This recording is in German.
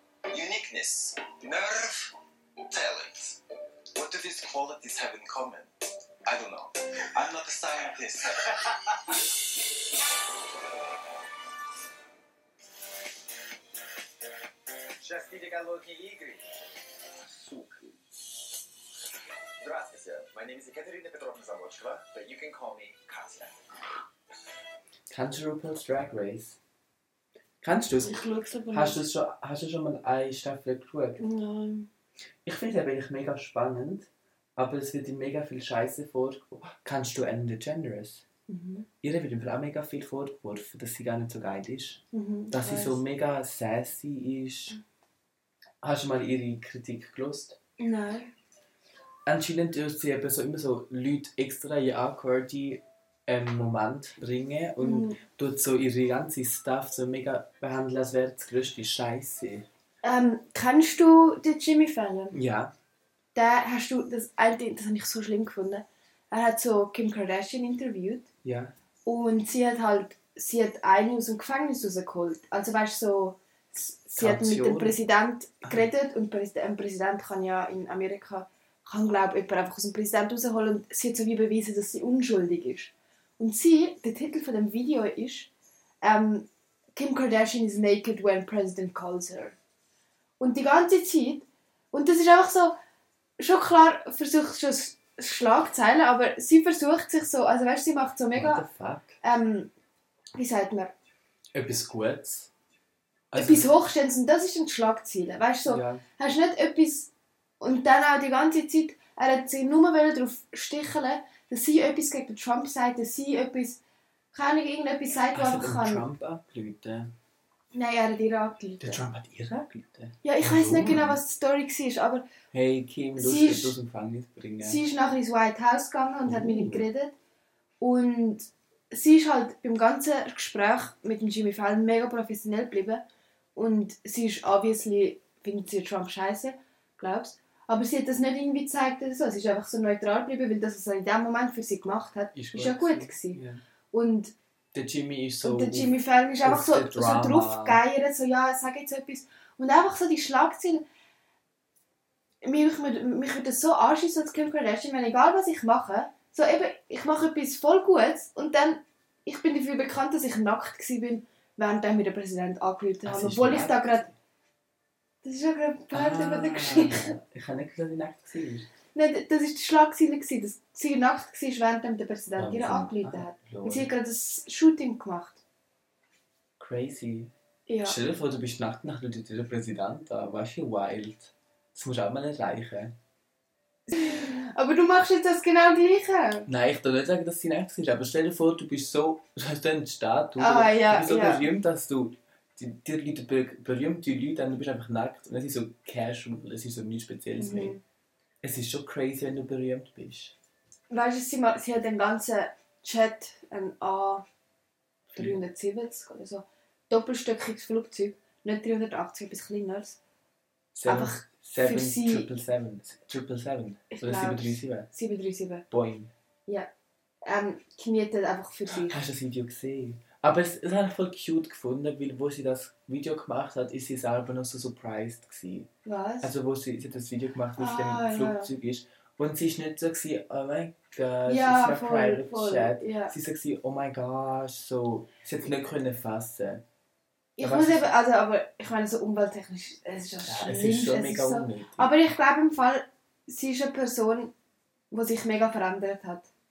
uniqueness, nerve, talent. What do these qualities have in common? I don't know. I'm not a scientist. Счастливые голодные игры. Сука. Здравствуйте. My name is Ekaterina Petrovna Заводчева, but you can call me Katya. Kennst du RuPaul's Drag Race? Kennst du es? Ich schaue es aber Hast du, nicht. es schon, hast du schon mal eine Staffel geschaut? Nein. Ich finde es eigentlich mega spannend, aber es wird ihm mega viel Scheiße vorgeworfen. Kennst du Ellen DeGeneres? Mhm. Ihr wird ihm auch mega viel vorgeworfen, dass sie gar nicht so geil ist. Mhm. Dass sie so weiss. mega sassy ist. Hast du mal ihre Kritik gelost? Nein. Anscheinend tut sie eben so immer so Leute extra in awkwarde ähm, Moment bringen und Mhm. tut so ihre ganze Stuff so mega behandeln, als wäre das größte Scheiße. Ähm, kennst du den Jimmy Fallon? Ja. Da hast du das alte, das habe ich so schlimm gefunden. Er hat so Kim Kardashian interviewt Ja. und sie hat halt, sie hat eine aus dem Gefängnis rausgeholt. Also weißt du so, sie hat mit dem. Präsident geredet und ein Präsident kann ja in Amerika, kann glaube ich, jemand einfach aus dem Präsident rausholen und sie hat so wie bewiesen, dass sie unschuldig ist. Und sie, der Titel von dem Video ist ähm, Kim Kardashian is naked when President calls her. Und die ganze Zeit, und das ist einfach so, schon klar, versucht schon Schlagzeilen, aber sie versucht sich so, also weißt du, sie macht so What mega, the fuck? ähm, wie sagt man, Etwas Gutes. etwas Hochstehendes und das ist dann die Schlagzeile, weißt du, so, Ja. hast nicht etwas, und dann auch die ganze Zeit, er hat sie nur darauf sticheln, dass sie etwas gegen den Trump sagt, dass sie etwas, keine Ahnung, irgendetwas sagt, was Also den kann. Trump abblüten. Nein, er hat ihr angerufen. Der Trump hat ihr angerufen. Ja, ich weiß nicht genau, was die Story war, aber Hey Kim, du musst aus dem Gefängnis bringen. sie ist nachher ins White House gegangen und hat mit ihm Oh. geredet. Und sie ist halt beim ganzen Gespräch mit dem Jimmy Fallon mega professionell geblieben. Und sie ist obviously, findet sie Trump scheiße, glaubst Aber sie hat das nicht irgendwie gezeigt oder so. Sie ist einfach so neutral geblieben, weil das, was er in dem Moment für sie gemacht hat, ist, ja gut gewesen. Ja. Und, Der Jimmy ist so... und der Jimmy Fallon ist einfach so, so Drama. draufgeiert, so ja, sag jetzt etwas. Und einfach so die Schlagzeilen. Mich, mich, mich würde das so anschießen als Kim Kardashian, wenn egal was ich mache, so eben, ich mache etwas voll Gutes und dann, ich bin dafür bekannt, dass ich nackt war, während dann mir der Präsident hat. ist Obwohl ich da gerade... Das ist ja gerade Part Ah, über der Geschichte. Ich habe nicht gesagt, dass ich nackt war. Nein, das war die Schlagzeile, gewesen, dass sie nackt war, während der Präsident Ah, ihr so. angerufen Ah, hat. lol. Und sie hat gerade das Shooting gemacht. Crazy. Ja. Stell dir vor, du bist nackt, nach der Präsident an. Weißt du, wie wild. Das musst du auch mal erreichen. Aber du machst jetzt das genau Gleiche. Nein, ich will nicht sagen, dass sie nackt ist, aber stell dir vor, du bist so, du hast einen Status, Ah, ja, du bist so ja. berühmt, dass du, die, die Leute, ber- berühmte Leute, und du bist einfach nackt und es ist so casual, es ist so nichts Spezielles mehr. Mhm. Es ist schon crazy, wenn du berühmt bist. Weißt du, sie, sie hat den ganzen Chat ein A370 oder so doppelstöckiges Flugzeug, nicht 380, etwas kleineres. Seven, Einfach seven, für sie- Triple Seven. Triple Seven. Ich Oder glaub- 737. 737. Boing. Ähm, gemietet einfach für sich. Hast du das Video gesehen? Aber es, es habe ich voll cute gefunden, weil wo sie das Video gemacht hat, ist sie selber noch so surprised gewesen. Was? Also wo sie, sie hat das Video gemacht, wo sie Ah, im ja. Flugzeug ist. Und sie ist nicht so gewesen, oh mein Gott, ja, ist voll, mein Private voll. Chat. Ja. Sie war so, oh mein Gott, so. Sie hat es nicht können fassen. Ich Aber muss eben, also, aber ich meine, so umwelttechnisch, es ist ja Ja, schlimm. es ist schon es mega so, unnötig. Aber ich glaube im Fall, sie ist eine Person, die sich mega verändert hat.